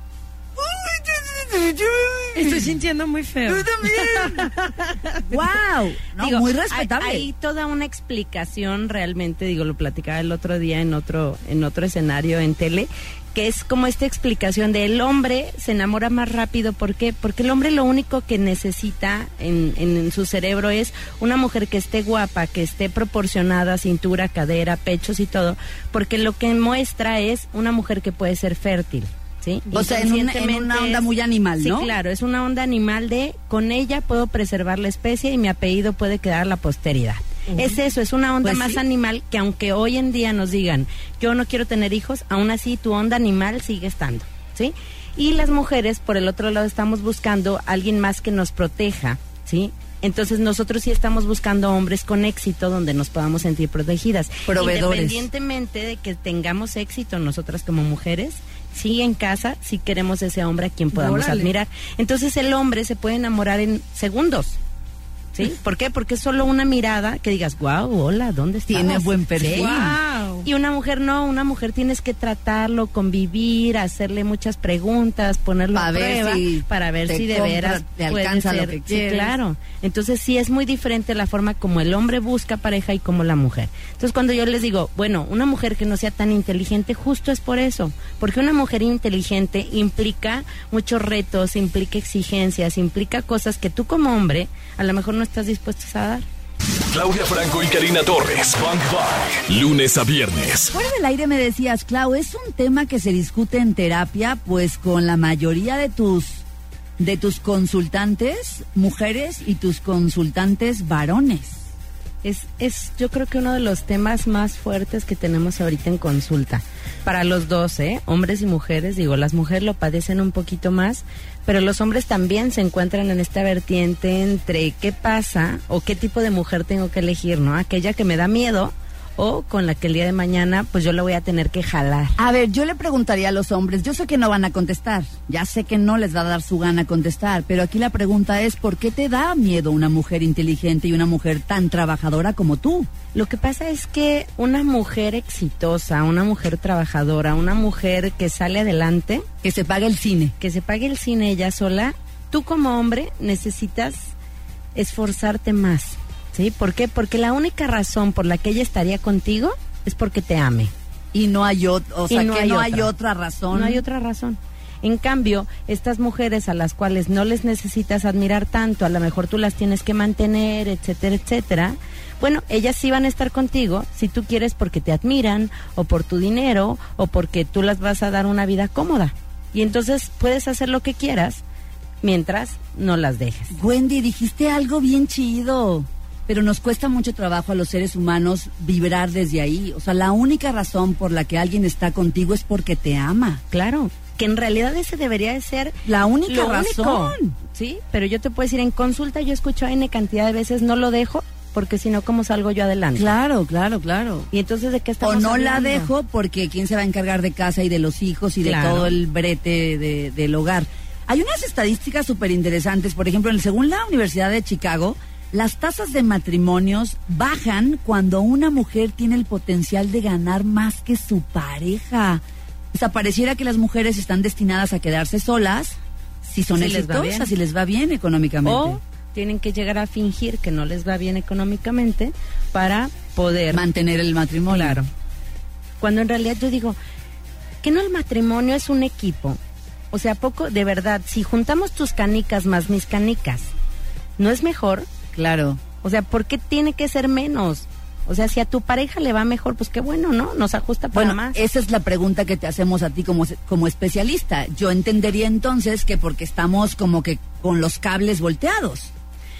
Estoy sintiendo muy feo. wow, no, Digo, muy hay- respetable. Hay, toda una explicación realmente, digo, lo platicaba el otro día en otro, en otro escenario en tele, que es como esta explicación de el hombre se enamora más rápido, ¿por qué? Porque el hombre lo único que necesita en, en, en su cerebro es una mujer que esté guapa, que esté proporcionada, cintura, cadera, pechos y todo, porque lo que muestra es una mujer que puede ser fértil. ¿Sí? O sea, en una- en una Inconscientemente onda es- muy animal, sí, ¿no? claro, es una onda animal de con ella puedo preservar la especie y mi apellido puede quedar a la posteridad. Es eso, es una onda Pues más sí. animal que aunque hoy en día nos digan yo no quiero tener hijos, aún así tu onda animal sigue estando, ¿sí? Y las mujeres, por el otro lado, estamos buscando a alguien más que nos proteja, ¿sí? Entonces nosotros sí estamos buscando hombres con éxito donde nos podamos sentir protegidas. Proveedores. Independientemente de que tengamos éxito nosotras como mujeres, sí en casa, sí queremos ese hombre a quien podamos Órale. admirar. Entonces el hombre se puede enamorar en segundos. ¿Sí? ¿Por qué? Porque es solo una mirada que digas, wow, hola, ¿dónde estás? Tiene buen perfil. Sí. Wow. Y una mujer no, una mujer tienes que tratarlo, convivir, hacerle muchas preguntas, ponerlo a ver prueba si para ver si de compra, veras te alcanza lo ser. Sí, claro. Entonces sí es muy diferente la forma como el hombre busca pareja y como la mujer. Entonces cuando yo les digo, bueno, una mujer que no sea tan inteligente, justo es por eso, porque una mujer inteligente implica muchos retos, implica exigencias, implica cosas que tú como hombre a lo mejor no estás dispuesto a dar. Claudia Franco y Karina Torres. Bang Bang. Lunes a viernes. Fuera del aire me decías, Clau, es un tema que se discute en terapia, pues con la mayoría de tus de tus consultantes mujeres y tus consultantes varones. Es, es, yo creo que uno de los temas más fuertes que tenemos ahorita en consulta. Para los dos, ¿eh? Hombres y mujeres, digo, las mujeres lo padecen un poquito más, pero los hombres también se encuentran en esta vertiente entre qué pasa o qué tipo de mujer tengo que elegir, ¿no? Aquella que me da miedo o con la que el día de mañana, pues yo la voy a tener que jalar. A ver, yo le preguntaría a los hombres, yo sé que no van a contestar, ya sé que no les va a dar su gana contestar, pero aquí la pregunta es, ¿por qué te da miedo una mujer inteligente y una mujer tan trabajadora como tú? Lo que pasa es que una mujer exitosa, una mujer trabajadora, una mujer que sale adelante, Que se pague el cine. que se pague el cine ella sola, tú como hombre necesitas esforzarte más. ¿Sí? ¿Por qué? Porque la única razón por la que ella estaría contigo es porque te ame. Y no hay, o Y sea, no que hay no otra. hay otra razón. No hay otra razón. En cambio, estas mujeres a las cuales no les necesitas admirar tanto, a lo mejor tú las tienes que mantener, etcétera, etcétera. Bueno, ellas sí van a estar contigo si tú quieres porque te admiran o por tu dinero o porque tú las vas a dar una vida cómoda. Y entonces puedes hacer lo que quieras mientras no las dejes. Wendy, dijiste algo bien chido, pero nos cuesta mucho trabajo a los seres humanos vibrar desde ahí. O sea, la única razón por la que alguien está contigo es porque te ama. Claro, que en realidad ese debería de ser La única lo razón. único. Sí, pero yo te puedo decir, en consulta yo escucho N cantidad de veces, no lo dejo, porque si no, ¿cómo salgo yo adelante? Claro, claro, claro. Y entonces, ¿de qué O estamos no la dejo porque quién se va a encargar de casa y de los hijos y de todo el brete de- del hogar. Hay unas estadísticas súper interesantes. Por ejemplo, en- según la Universidad de Chicago, las tasas de matrimonios bajan cuando una mujer tiene el potencial de ganar más que su pareja. O sea, pareciera que las mujeres están destinadas a quedarse solas si son Si les exitosas, si les va bien económicamente. O tienen que llegar a fingir que no les va bien económicamente para poder... mantener el matrimonio. Claro. Cuando en realidad yo digo, que no el matrimonio es un equipo. O sea, poco, de verdad, si juntamos tus canicas más mis canicas, ¿no es mejor? Claro. O sea, ¿por qué tiene que ser menos? O sea, si a tu pareja le va mejor, pues qué bueno, ¿no? Nos ajusta para Bueno, más. esa es la pregunta que te hacemos a ti como, como especialista. Yo entendería entonces que porque estamos como que con los cables volteados.